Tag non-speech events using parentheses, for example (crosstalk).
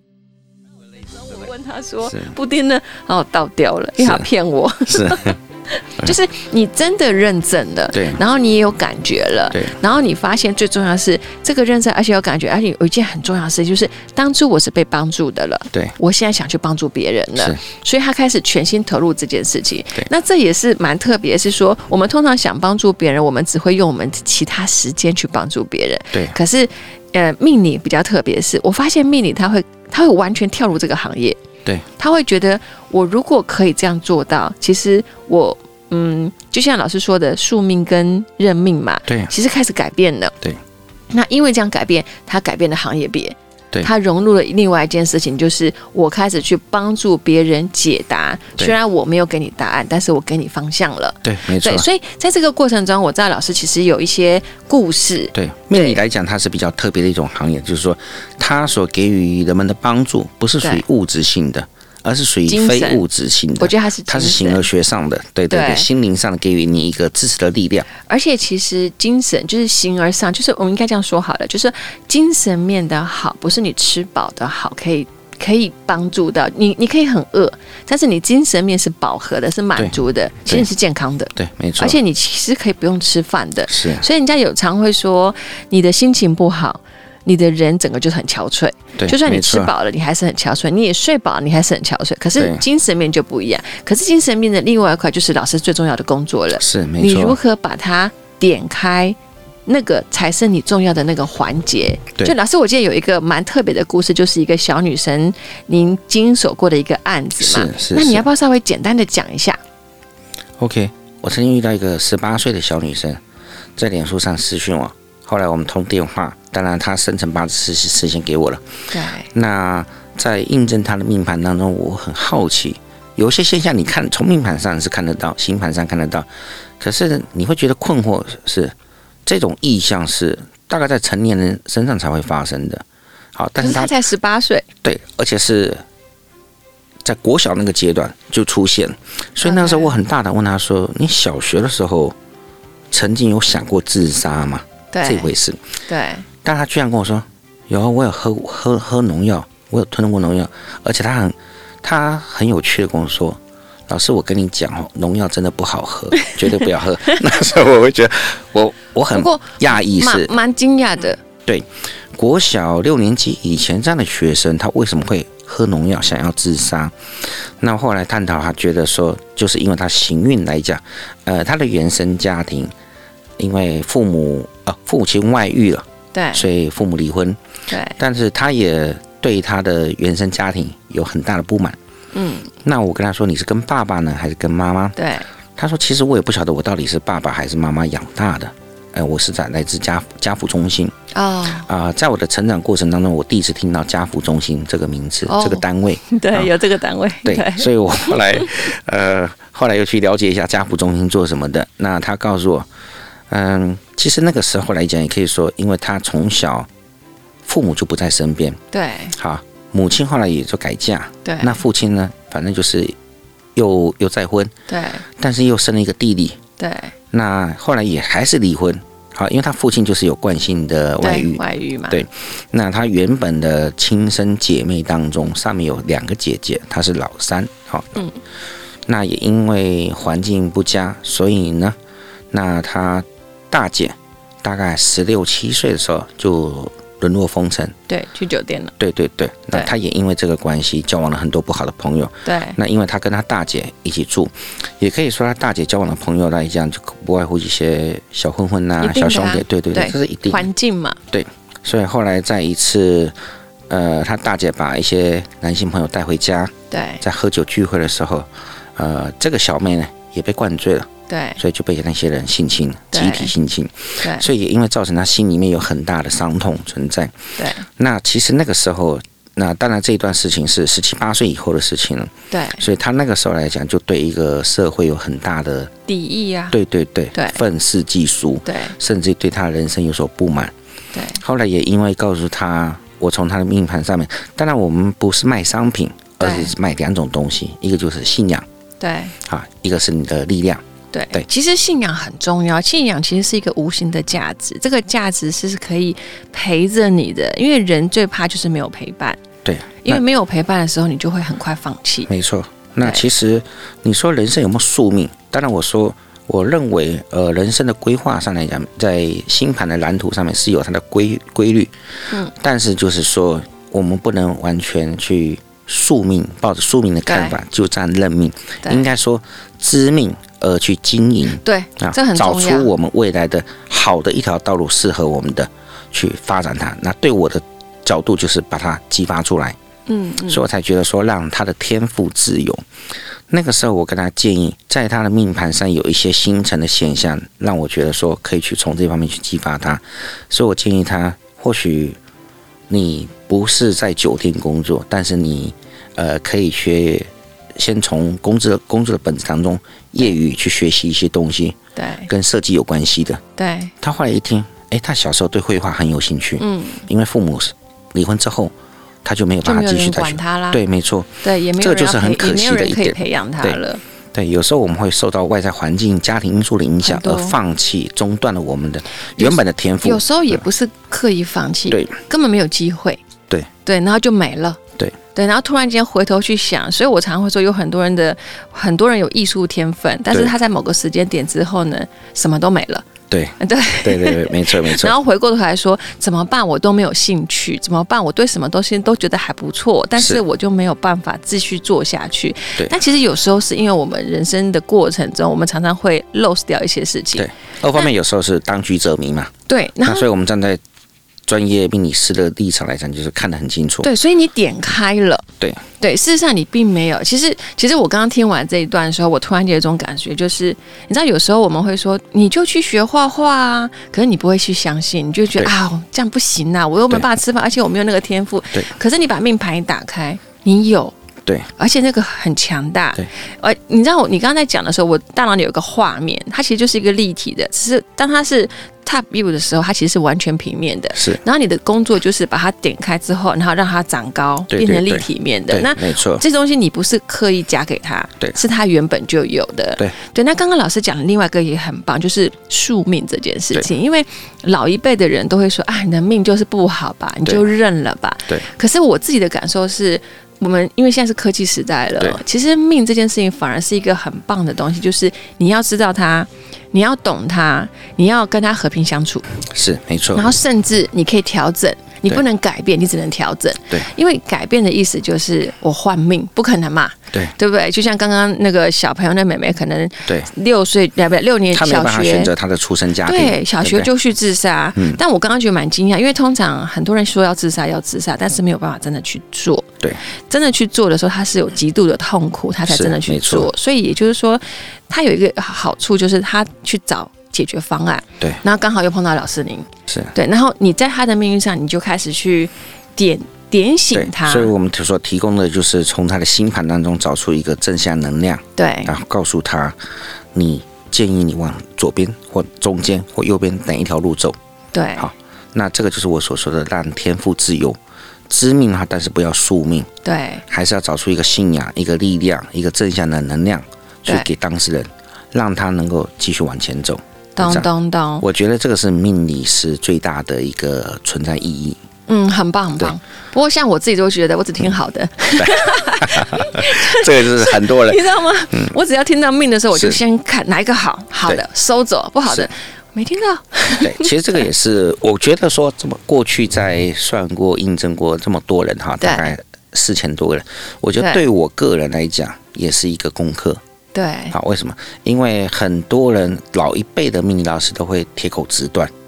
我问他说是布丁呢？哦，倒掉了，因为他是骗我。是， (laughs) 就是你真的认证了，对然后你也有感觉了，对然后你发现最重要的是这个认证，而且有感觉，而且有一件很重要的事，就是当初我是被帮助的了，对我现在想去帮助别人了是，所以他开始全心投入这件事情对。那这也是蛮特别，是说我们通常想帮助别人，我们只会用我们其他时间去帮助别人，对可是，呃，命理比较特别的是，我发现命理他会他会完全跳入这个行业，对，他会觉得我如果可以这样做到，其实我嗯，就像老师说的，宿命跟认命嘛，对其实开始改变了，哎对。那因为这样改变，他改变了行业别，对他融入了另外一件事情，就是我开始去帮助别人解答。对虽然我没有给你答案，但是我给你方向了。对，没错对，。所以在这个过程中，我知道老师其实有一些故事，对命理来讲，它是比较特别的一种行业，就是说，它所给予人们的帮助不是属于对物质性的，而是属于精神非物质性的。我觉得他是嗯它是精形神而学上的，对对对对，心灵上的给予你一个支持的力量。而且其实精神就是形而上，就是我们应该这样说好了，就是精神面的好，不是你吃饱的好，可以可以帮助到你，你可以很饿，但是你精神面是饱和的，是满足的，其实你是健康的，对，没错。而且你其实可以不用吃饭的。是所以人家有常会说，你的心情不好。你的人整个就是很憔悴，对，就算你没吃错，饱了，你还是很憔悴；你也睡饱了，你还是很憔悴。可是对精神面就不一样。可是精神面的另外一块就是老师最重要的工作了。是没你如错。何把它点开，那个才是你重要的那个环节。对就老师，我记得有一个蛮特别的故事，就是一个小女生您经手过的一个案子嘛。是是那你是要不要稍微简单的讲一下？ OK，我曾经遇到一个十八岁的小女生，在脸书上私讯我，后来我们通电话，当然她生辰八字事事先给我了。对，那在印证他的命盘当中，我很好奇，有些现象你看从命盘上是看得到，星盘上看得到，可是你会觉得困惑是这种意象是大概在成年人身上才会发生的。好，可但是是他她才十八岁，对，而且是在国小那个阶段就出现，所以那时候 OK 我很大胆问他说：“你小学的时候曾经有想过自杀吗？这对回事？”对，但他居然跟我说：“有啊，我有喝喝喝农药，我有吞过农药，而且他很他很有趣的跟我说，老师，我跟你讲哦，农药真的不 (laughs) 好喝，绝对不要喝。”那时候我会觉得我我很不过讶异蛮是蛮惊讶的。国小六年级以前这样的学生，他为什么会喝农药想要自杀？那后来探讨，他觉得说，就是因为他行运来讲，呃，他的原生家庭因为父母啊、父亲外遇了，对所以父母离婚。对，但是他也对他的原生家庭有很大的不满。嗯，那我跟他说你是跟爸爸呢，还是跟妈妈？对他说其实我也不晓得我到底是爸爸还是妈妈养大的。呃，我是在来自家家福中心哦，啊、在我的成长过程当中，我第一次听到家福中心这个名字，哦这个单位。 (laughs) 对，有这个单位，对，所以我后来，呃，后来又去了解一下家福中心做什么的。那他告诉我，嗯，其实那个时候来讲，也可以说，因为他从小父母就不在身边，对好，母亲后来也就改嫁，对那父亲呢，反正就是又又再婚，对但是又生了一个弟弟，对那后来也还是离婚，好，因为他父亲就是有惯性的外对，遇，外遇嘛，对那他原本的亲生姐妹当中，上面有两个姐姐，她是老三，好，嗯，那也因为环境不佳，所以呢，那她大姐大概十六七岁的时候就沦落风尘。对，去酒店了，对对对，那对他也因为这个关系交往了很多不好的朋友。对那因为他跟他大姐一起住，也可以说他大姐交往的朋友来讲，就不外乎一些小混混呐、一定的啊小兄弟，对对对，对这是一定的。环境嘛，所以后来在一次，呃，他大姐把一些男性朋友带回家，对在喝酒聚会的时候，呃，这个小妹呢也被灌醉了，对所以就被那些人性侵，对集体性侵，对所以也因为造成他心里面有很大的伤痛存在。对那其实那个时候，那当然这一段事情是十七八岁以后的事情了，对，所以他那个时候来讲，就对一个社会有很大的敌意啊，对对对对愤世嫉俗，对甚至对他的人生有所不满。对后来也因为告诉他，我从他的命盘上面，当然我们不是卖商品，对而是卖两种东西，一个就是信仰对啊，一个是你的力量。对对其实信仰很重要，信仰其实是一个无形的价值，这个价值是可以陪着你的，因为人最怕就是没有陪伴，对，啊因为那没有陪伴的时候，你就会很快放弃。没错。那对其实你说人生有没有宿命？当然，我说我认为，呃，人生的规划上来讲，在星盘的蓝图上面是有它的规规律。嗯，但是就是说，我们不能完全去宿命，抱着宿命的看法就这样认命，对应该说知命而去经营。对，啊，这很找重出要。我们未来的好的一条道路，适合我们的去发展它。那对我的角度就是把它激发出来，嗯嗯，所以我才觉得说让他的天赋自由。那个时候我跟他建议，在他的命盘上有一些星辰的现象，让我觉得说可以去从这方面去激发他，所以我建议他，或许你不是在酒店工作，但是你呃可以学。先从工作工作的本质当中，业余去学习一些东西，对跟设计有关系的。对，他后来一听，诶，他小时候对绘画很有兴趣，嗯，因为父母离婚之后，他就没有就办没法有继续人再管去。他啦。对，没错，对，也没有这个人就是要很培可也没有惜的人一可以点培养他对了。对，有时候我们会受到外在环境、家庭因素的影响很多而放弃，中断了我们的原本的天赋有。时候也不是刻意放弃，对，根本没有机会，对对，然后就没了，对对，然后突然间回头去想，所以我常会说，有很多人的很多人有艺术天分，但是对他在某个时间点之后呢，什么都没了， (laughs) 对对，对对对，没错没然错，后回过头来说，怎么办？我都没有兴趣，怎么办？我对什么东西都觉得还不错，但是是我就没有办法继续做下去对。但其实有时候是因为我们人生的过程中，我们常常会 lose 掉一些事情，对二方面有时候是当局者迷嘛。对，然后那所以我们站在专业命理师的立场来讲，就是看得很清楚。对，所以你点开了。对对，事实上你并没有。其实，其实我刚刚听完这一段的时候，我突然间有一种感觉，就是你知道，有时候我们会说，你就去学画画啊，可是你不会去相信，你就觉得对啊，这样不行啊，我又没有对办法吃饭，而且我没有那个天赋。对。可是你把命盘一打开，你有。对，而且那个很强大对，而你知道我，你刚刚在讲的时候，我大脑里有一个画面，它其实就是一个立体的，只是当它是 top view 的时候，它其实是完全平面的，是，然后你的工作就是把它点开之后，然后让它长高，对变成对立对体面的。对那，没错，这东西你不是刻意加给他，对是他原本就有的。对对，那刚刚老师讲的另外一个也很棒，就是宿命这件事情，因为老一辈的人都会说啊，你的命就是不好吧，你就认了吧。对。可是我自己的感受是。我们因为现在是科技时代对了，其实命这件事情反而是一个很棒的东西，就是你要知道它，你要懂它，你要跟它和平相处。是没错然，后甚至你可以调整，你对不能改变，你只能调整。对，因为改变的意思就是我换命，不可能嘛，对对不对？就像刚刚那个小朋友，那妹妹可能对，六岁，呃，不对，六年他没有小办法选学。择他的出生家庭，对，小学不嗯就去自杀。但我刚刚觉得蛮惊讶，因为通常很多人说要自杀，要自杀，但是没有办法真的去做。对，真的去做的时候，他是有极度的痛苦，他才是真的去没错做。所以也就是说，他有一个好处，就是他去找解决方案。对然后刚好又碰到老师您，是对，然后你在他的命运上，你就开始去点点醒他，所以我们所提供的就是从他的星盘当中找出一个正向能量，对然后告诉他，你建议你往左边或中间或右边哪一条路走。对好那这个就是我所说的让天赋自由。知命哈，但是不要宿命，对还是要找出一个信仰、一个力量、一个正向的能量，去对给当事人，让他能够继续往前走。咚这样咚咚，我觉得这个是命理师最大的一个存在意义。嗯，很棒很棒对。嗯不过像我自己都觉得，我只听好的，这个就是很多人你知道吗？我只要听到命的时候，我就是先看哪一个好，好的收走，不好的是没听到。对，其实这个 (laughs) 也是，我觉得说，这么过去在算过、印证过这么多人哈，对大概四千多个人，我觉得对对我个人来讲也是一个功课。对好，为什么？因为很多人老一辈的命理老师都会铁口直断